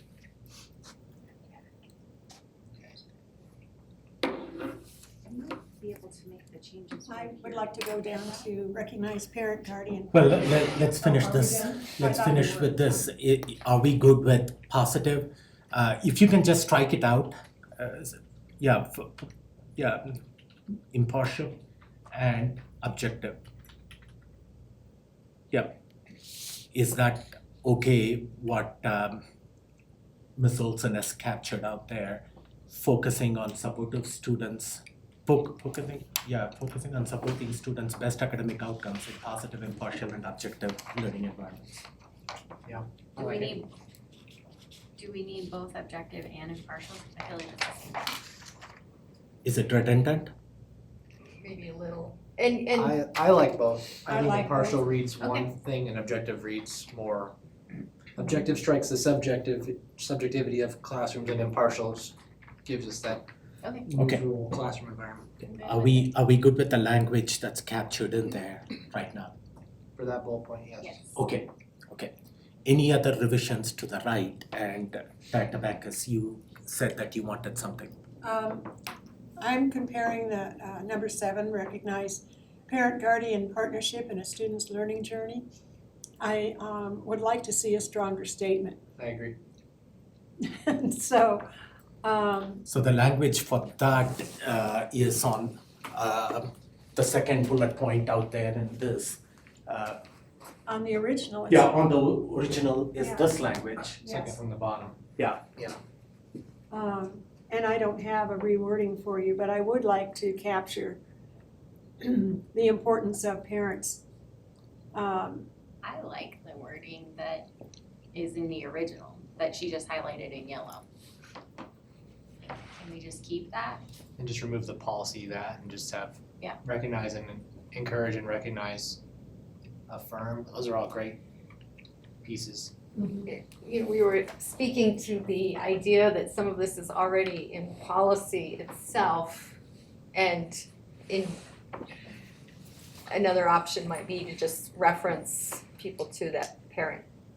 be able to make the changes. I would like to go down to recognize parent guardian. Well, let, let, let's finish Are we this, done? let's I thought we finish were. with this, I- i- are we good with positive? Uh, if you can just strike it out, uh, s- yeah, f- f- yeah, impartial and objective. Yeah, is that okay, what, um, Ms. Olson has captured out there, focusing on supportive students, foc- focusing, yeah, focusing on supporting students' best academic outcomes in positive, impartial, and objective learning environments. Do Oh, we need, do we need both objective and impartial? I feel like that's the same. Is it redundant? maybe a little, and, and I, I like both. I I think like impartial reads Okay. one thing and objective reads more. Objective strikes the subjective, subjectivity of classrooms and impartials gives us that Okay. Okay. neutral classroom environment Are we, are we good with the language that's captured in there right now? for that bullet point, yes. Yes. Okay, okay. Any other revisions to the right? And uh, Dr. Backus, you said that you wanted something. Um, I'm comparing the, uh, number seven, recognize parent guardian partnership in a student's learning journey. I, um, would like to see a stronger statement. I agree. So, um, So the language for that uh is on uh the second bullet point out there in this. Uh on the original, it's- yeah, on the original is Yeah. this language. Second Yes. from the bottom. Um, and I don't have a rewording for you, but I would like to capture the importance of parents. Um, I like the wording that is in the original, that she just highlighted in yellow. Can we just keep that? And just remove the policy that and just have. Yeah. Recognize and encourage and recognize, affirm, those are all great pieces. you know, we were speaking to the idea that some of this is already in policy itself. And in, another option might be to just reference people to that parent